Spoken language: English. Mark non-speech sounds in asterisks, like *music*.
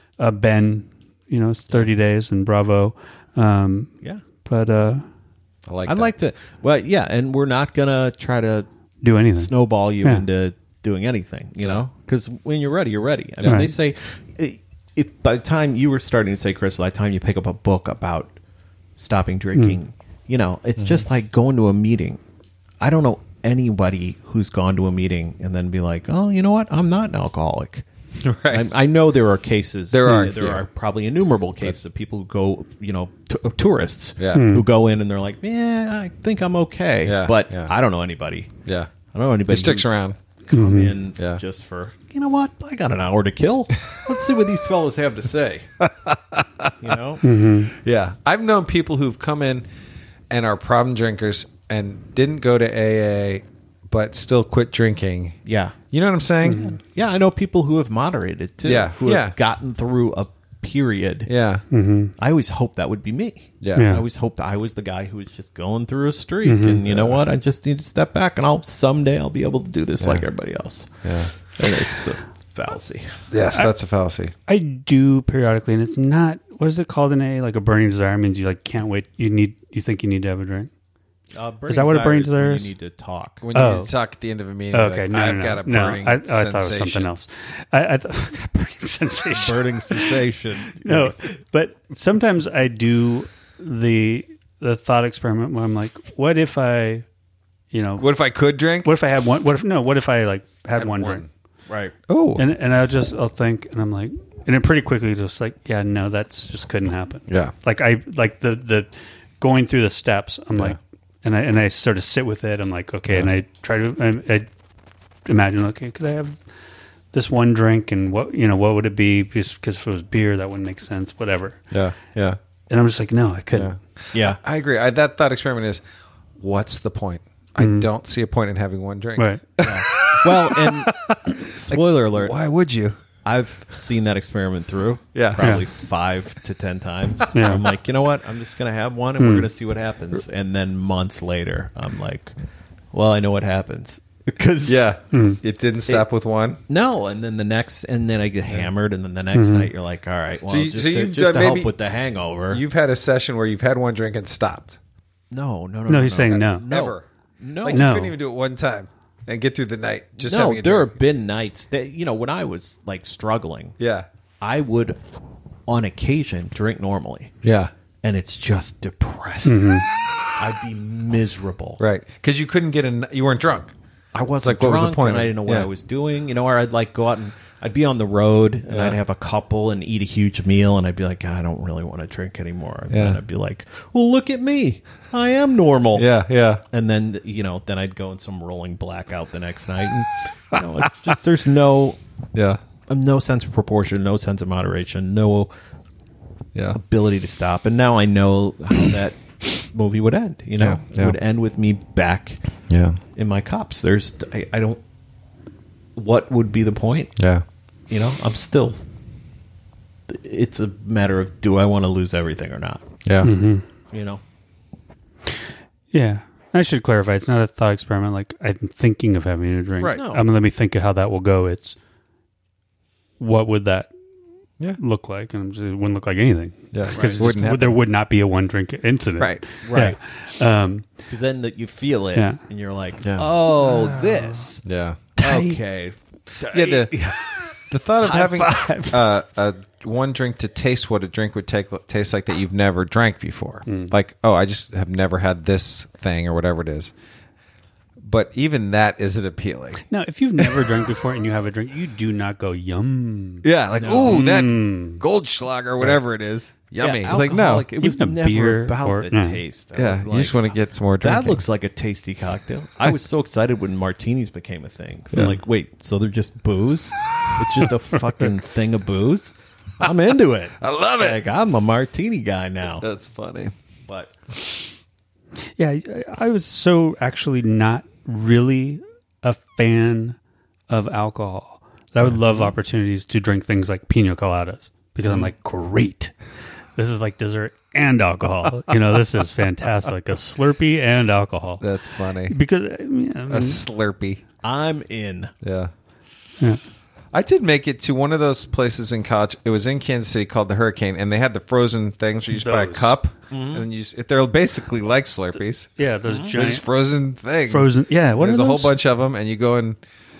uh, Ben, you know, it's 30 days and Bravo, um, Yeah. but uh, I like. I'd that. like to. Well, yeah, and we're not gonna try to do anything. snowball you Yeah. into doing anything, you know? Because when you're ready, you're ready. I mean, Right. they say i- if by the time you were starting to say, Chris, by the time you pick up a book about stopping Hmm. drinking, you know, it's just Mm-hmm. like going to a meeting. I don't know anybody who's gone to a meeting and then be like, oh, you know what? I'm not an alcoholic. *laughs* Right. I, I know there are cases. There are a there few. are probably innumerable cases of people who go, you know, t- tourists Yeah. Hmm. who go in and they're like, "Yeah, I think I'm okay," Yeah, but yeah. I don't know anybody. Yeah. I don't know anybody It sticks who's around. Come in Yeah. just for you know what? I got an hour to kill. Let's see what these fellows have to say. You know, Yeah. I've known people who've come in and are problem drinkers and didn't go to AA, but still quit drinking. yeah, You know what I'm saying? yeah. I know people who have moderated too. Yeah, who yeah. have gotten through a period. Yeah. I always hoped that would be me. Mm-hmm. Yeah. Yeah. Mm-hmm. I always hoped I was the guy who was just going through a streak, and you know what? I just need to step back, and I'll someday I'll be able to do this like everybody else. Yeah, and it's a fallacy. Yes, that's a fallacy. I do periodically, and it's not what is it called in AA? Like a burning desire means you like can't wait. You need you think you need to have a drink. Uh, Is that what a desire is brain desire when You is? need to talk. When you Oh. talk at the end of a meeting, Okay, like, no, I've no, got a no. burning I, I thought sensation. it was something else. I, I *laughs* thought burning sensation. Burning *laughs* sensation. *laughs* no, but sometimes I do the the thought experiment where I'm like, what if I, you know, what, What if I could drink? if I had one? What if no? What if I like had one, one. drink? Right. Oh, And and I'll just I'll think and I'm like, and it pretty quickly just like, yeah, no, that's just couldn't happen. Yeah. like I like the the going through the steps. I'm Yeah. like, and I and I sort of sit with it. I'm like, okay, and I try to I, I imagine, okay, could I have this one drink and what you know what would it be? Just because if it was beer, that wouldn't make sense. Whatever. yeah, yeah, And I'm just like, no, I couldn't. yeah. Yeah. I agree. I, that thought experiment is, what's the point? Mm. I don't see a point in having one drink. Right. Well, *laughs* and spoiler alert, Why would you? I've seen that experiment through. Yeah. Probably Yeah. five to ten times. *laughs* Yeah. Hmm. I'm like, you know what? I'm just going to have one and we're going to see what happens. And then months later, I'm like, well, I know what happens. *laughs* Because Yeah, Mm. it didn't stop with one. No, and then the next, and then I get hammered, and then the Mm-hmm. next night you're like, "All right, well, you- just, so to, you've just to done help maybe- with the hangover." You've had a session where you've had one drink and stopped. no, no, no, No, he's saying no. No. Ever. no. Like No. you couldn't even do it one time and get through the night. Just no, having a there drink. have been nights that you know when I was like struggling, Yeah, I would, on occasion, drink normally, yeah, and it's just depressing. Mm-hmm. I'd be miserable. right. Because you couldn't get an. You weren't drunk. I wasn't like, what drunk, was the point and I of it? didn't know what Yeah. I was doing. You know, or I'd like go out and I'd be on the road and I'd have a couple and eat a huge meal, and I'd be like, I don't really want to drink anymore. And Yeah. then I'd be like, Well, look at me, I am normal. Yeah, yeah. And then you know, then I'd go in some rolling blackout the next night. And, you know, it's just there's no Yeah. no sense of proportion, no sense of moderation, no Yeah. ability to stop. And now I know how that movie would end. You know, Yeah, yeah. it would end with me back Yeah. in my cops. There's, I, I don't. What would be the point? Yeah. You know, I'm still it's a matter of do I want to lose everything or not? Yeah. You know, Yeah. I should clarify. It's not a thought experiment. Like I'm thinking of having a drink. Right. No. I'm let me think of how that will go. It's what would that Yeah. look like? And I'm just- it wouldn't look like anything. Yeah. Because Right. Wouldn't happen. there would not be a one drink incident. Right. Right. Um, because then that you feel it Yeah. and you're like, Yeah. oh, this Yeah. okay. Yeah. *laughs* The, the thought of having uh, a one drink to taste what a drink would take, taste like that you've never drank before. Hmm. Like, oh, I just have never had this thing or whatever it is. But even that isn't appealing. now, if you've never drank before and you have a drink, you do not go yum. Yeah, like ooh, that Goldschlager, whatever it is, yummy. Hmm. Yeah, it's like alcohol, no, it was Even a never beer about or- the no. taste. I yeah, was you just like, want to get some more. That drinking. looks like a tasty cocktail. I was so excited when martinis became a thing. So I'm like, wait, so they're just booze? It's just a *laughs* fucking thing of booze? I'm into it. I love it. Like I'm a martini guy now. That's funny. But Yeah, I- I was so actually not really a fan of alcohol. So I would love opportunities to drink things like pina coladas because I'm like, great. This is like dessert and *laughs* alcohol. You know, this is fantastic. A Slurpee and alcohol. *laughs* That's funny. Because I mean, I A mean, Slurpee. I'm in. Yeah. Yeah. I did make it to one of those places in college. It was in Kansas City called the Hurricane, and they had the frozen things where you just buy a Those. cup, and you, s- they're basically like Slurpees. yeah, those They're giant just frozen things. frozen. Yeah, what There's are a whole those? bunch of them, and you go and